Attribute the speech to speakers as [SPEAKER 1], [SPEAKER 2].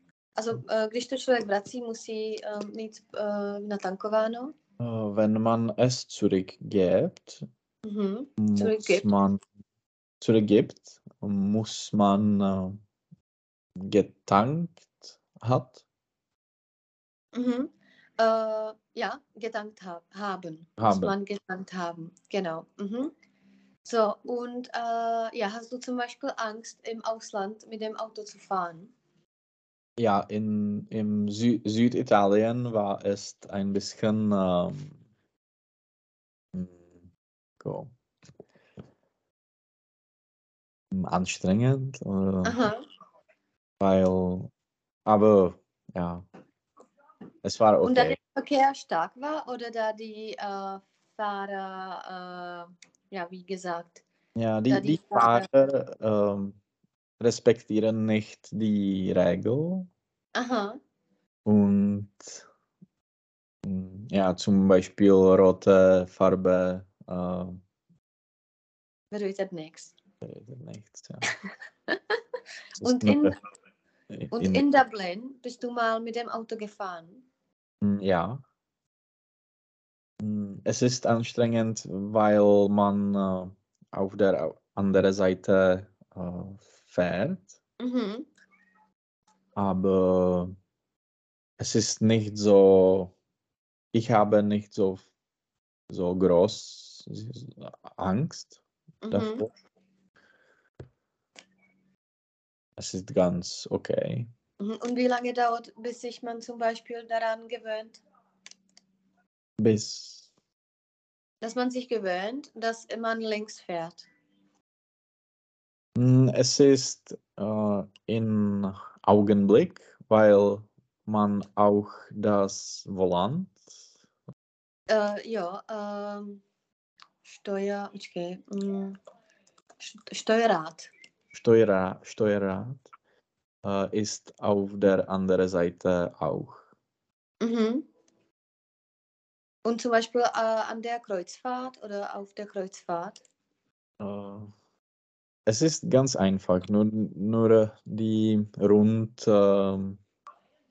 [SPEAKER 1] Also, eh, když to člověk vrací, musí eh, mít eh, natankováno.
[SPEAKER 2] Äh, wenn man es zurückgibt,
[SPEAKER 1] Mhm.
[SPEAKER 2] muss
[SPEAKER 1] Zurückgibt.
[SPEAKER 2] man zurückgibt, muss man äh, getankt hat,
[SPEAKER 1] Mhm. Äh, ja, gedankt hab, haben. Muss
[SPEAKER 2] Haben.
[SPEAKER 1] man gedankt haben. Genau. Mhm. So, und äh, ja, hast du zum Beispiel Angst, im Ausland mit dem Auto zu fahren?
[SPEAKER 2] Ja, in, im Sü Süditalien war es ein bisschen ähm, mm, mm, anstrengend, äh, weil, aber ja, es war
[SPEAKER 1] Und da
[SPEAKER 2] okay.
[SPEAKER 1] der Verkehr stark war oder da die äh, Fahrer, äh, ja, wie gesagt,
[SPEAKER 2] Ja, die,
[SPEAKER 1] die
[SPEAKER 2] die Fahrer ähm, respektieren nicht die Regel
[SPEAKER 1] aha,
[SPEAKER 2] und ja, zum Beispiel rote Farbe äh,
[SPEAKER 1] bedeutet nichts.
[SPEAKER 2] bedeutet nichts. Ja.
[SPEAKER 1] Und in, und
[SPEAKER 2] in-
[SPEAKER 1] in Dublin bist du mal mit dem Auto gefahren?
[SPEAKER 2] Mm, Ja. Mm, Es ist anstrengend, weil man äh, auf der anderen Seite äh, fährt,
[SPEAKER 1] Mhm.
[SPEAKER 2] aber es ist nicht so, ich habe nicht so, so groß Angst
[SPEAKER 1] Mhm.
[SPEAKER 2] davor. Es ist ganz okay.
[SPEAKER 1] Mhm. Und wie lange dauert, bis sich man zum Beispiel daran gewöhnt?
[SPEAKER 2] Bis,
[SPEAKER 1] Dass man sich gewöhnt, dass man links fährt.
[SPEAKER 2] Mm, es ist äh, in Augenblick, weil man auch das Volant
[SPEAKER 1] Äh, jo, ähm, Steuer, počkej, mm, St- Steuerrad.
[SPEAKER 2] Steuerrad, Steuerrad äh, ist auf der anderen Seite auch.
[SPEAKER 1] Mhm. Und zum Beispiel äh, an der Kreuzfahrt oder auf der Kreuzfahrt.
[SPEAKER 2] Äh, es ist ganz einfach, nur, nur die Rund, ähm,